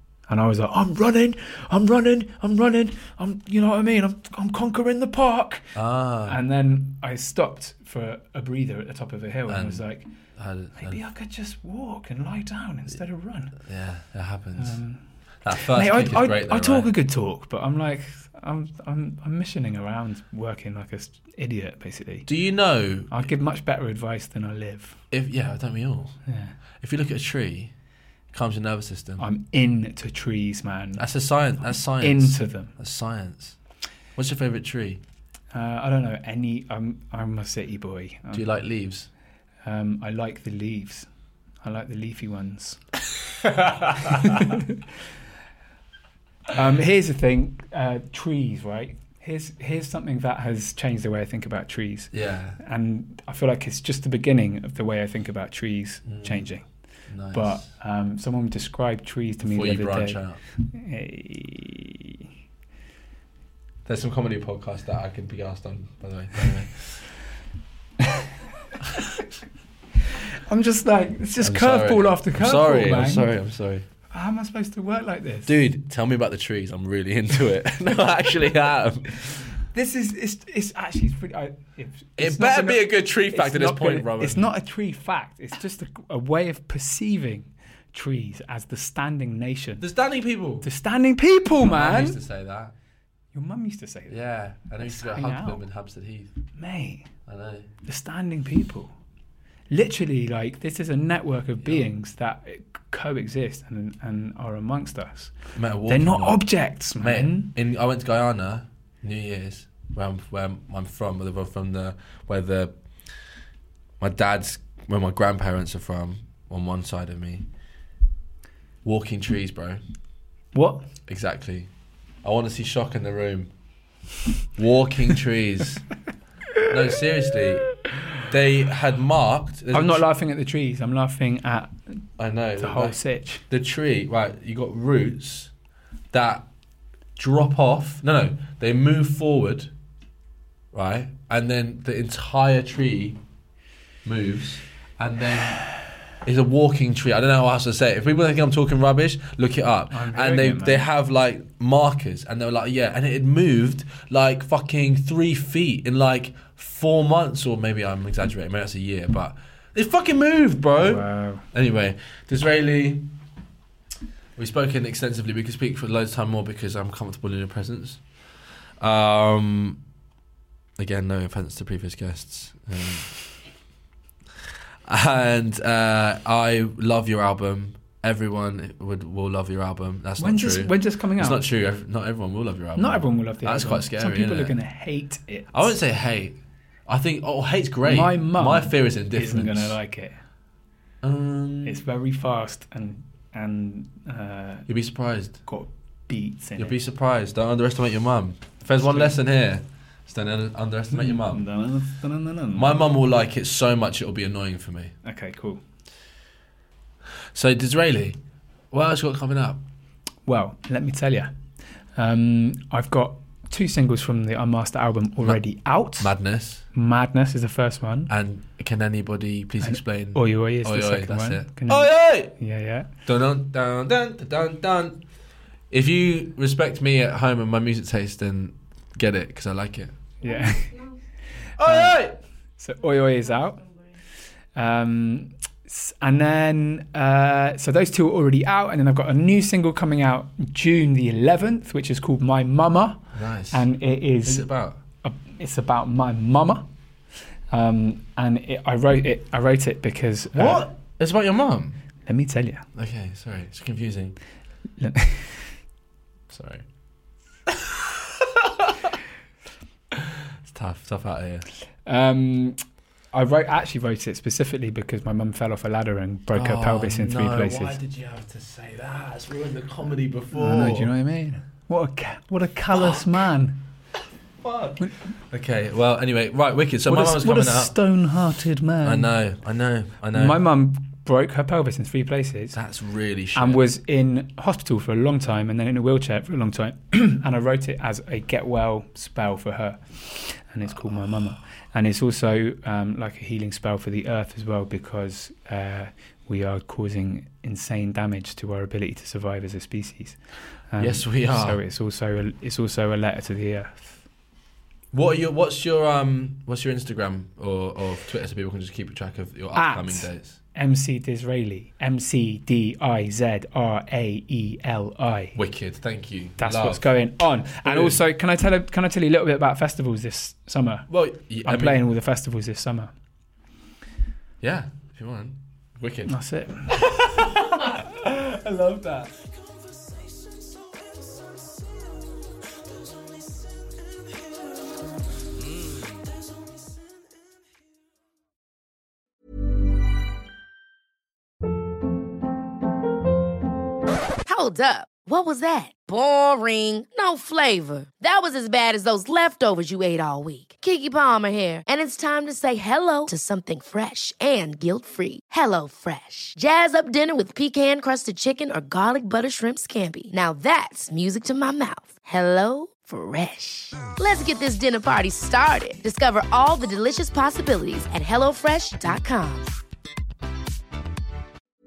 and I was like, I'm running, I'm running, I'm running, I'm you know what I mean? I'm I'm conquering the park. Ah. And then I stopped for a breather at the top of a hill and, And- was like, I had it- I- maybe I could just walk and lie down instead of run. yeah, it happens. that first Um, Mate, kick I, is I, great. Though, I talk a right? good talk, but I'm like, I'm I'm I'm missioning around working like a s- idiot basically. Do you know I give much better advice than I live. if, yeah, don't we all? If you look at a tree, it calms your nervous system. I'm into trees, man. that's a science. That's science. Into them. That's science. What's your favourite tree? Uh, I don't know any. I'm I'm a city boy. I'm- Do you like leaves? Um, I like the leaves. I like the leafy ones. um, here's the thing: uh, trees, right? Here's here's something that has changed the way I think about trees, Yeah. and I feel like it's just the beginning of the way I think about trees changing. Mm, Nice. But um, someone described trees to me before the you other branch day. out, Eh, there's some comedy podcasts that I could be asked on. By the way, by the way. I'm just like it's just I'm curveball sorry. after I'm curveball, sorry. man. I'm sorry. I'm sorry. How am I supposed to work like this? Dude, tell me about the trees. I'm really into it. no, I actually am. This is it's it's actually it's pretty. I, it's, it's It not better gonna- be a good tree it's fact at this not point, gonna- Roman. It's not a tree fact. It's just a, a way of perceiving trees as the standing nation, The standing people. the standing people, I used to man. say that. Your mum used to say that, Yeah, and I used to go hang hug out. them in Hampstead Heath. mate. I know. The standing people. Literally, like this is a network of beings that coexist and and are amongst us. Mate, They're not objects, Mate, man. in, I went to Guyana New Year's, where I'm, where I'm- I'm from, where they're from the where the my dad's where my grandparents are from on one side of me. Walking trees, bro. What? Exactly. I want to see shock in the room. Walking trees. no, seriously. They had marked. I'm not laughing at the trees. I'm laughing at I know. the whole like, sitch. the tree, right? You got roots that drop off. No, no, they move forward, right? And then the entire tree moves, and then it's a walking tree. I don't know how else to say it. If people think I'm talking rubbish, look it up. I'm hearing And they it, man. they have like markers, and they were like, yeah, and it had moved like fucking three feet in like four months, or maybe I'm exaggerating. Maybe that's a year, but. It fucking moved, bro. Wow. Anyway, Disraeli. We've spoken extensively. We could speak for loads of time more because I'm comfortable in your presence. Um, again, no offense to previous guests. Um, and uh, I love your album. Everyone would will love your album. That's When's not this, true. when's this coming it's out? not true. Ev- Not everyone will love your album. Not everyone will love the That's album. quite scary, Some people innit? are going to hate it. I wouldn't say hate. I think oh, hate's great. My mum my fear is indifference. isn't going to like it. Um, It's very fast and and uh, you'll be surprised. got beats in You'll it. be surprised. Don't underestimate your mum. If there's one lesson here, it's don't un- underestimate your mum. My mum will like it so much it'll be annoying for me. Okay, cool. So Disraeli, what else you got coming up? Well, let me tell you, um, I've got two singles from the Unmaster album already out. Madness. Madness is the first one. And can anybody please explain? Oi Oi is Oi, the oi, second that's one. it. Oh, Can you- Oi oi! Yeah, yeah. Dun dun dun dun dun, dun dun. If you respect me at home and my music taste, then get it because I like it. Yeah. Oi oi! So Oi Oi is out. Um, s- and then, uh, so those two are already out. And then I've got a new single coming out June the 11th, which is called My Mama. Nice. And And it what's is, it about? a, it's about my mama. Um, and it, I wrote it. I wrote it because uh, What? It's about your mum. Let me tell you. Okay, sorry, it's confusing. Let- Sorry. it's tough, tough out here. Um, I wrote actually wrote it specifically because my mum fell off a ladder and broke Oh, her pelvis in three places. did you have to say that? It's ruined the comedy before. I know, do you know what I mean? What a ca- what a callous man! Okay, well, anyway, right, wicked. So what my a, mum was what coming a up. stone-hearted man! I know, I know, I know. My mum broke her pelvis in three places That's really shit. and was in hospital for a long time and then in a wheelchair for a long time. and I wrote it as a get well spell for her, and it's called My Mama. And it's also um, like a healing spell for the earth as well because uh, we are causing insane damage to our ability to survive as a species. Um, Yes, we are. So it's also a, it's also a letter to the earth. What are your? What's your um? What's your Instagram or, or Twitter so people can just keep track of your At. upcoming dates? MC Disraeli. M C D I Z R A E L I. Wicked. Thank you. That's Love. what's going on. And Boom. also, can I tell a- can I tell you a little bit about festivals this summer? Well, y- I I'm mean, playing all the festivals this summer. Yeah, if you want. Wicked. That's it. Hold up. What was that? Boring. No flavor. That was as bad as those leftovers you ate all week. Kiki Palmer here, and it's time to say hello to something fresh and guilt-free. Hello Fresh. Jazz up dinner with pecan-crusted chicken or garlic butter shrimp scampi. Now that's music to my mouth. Hello Fresh. Let's get this dinner party started. Discover all the delicious possibilities at hellofresh.com.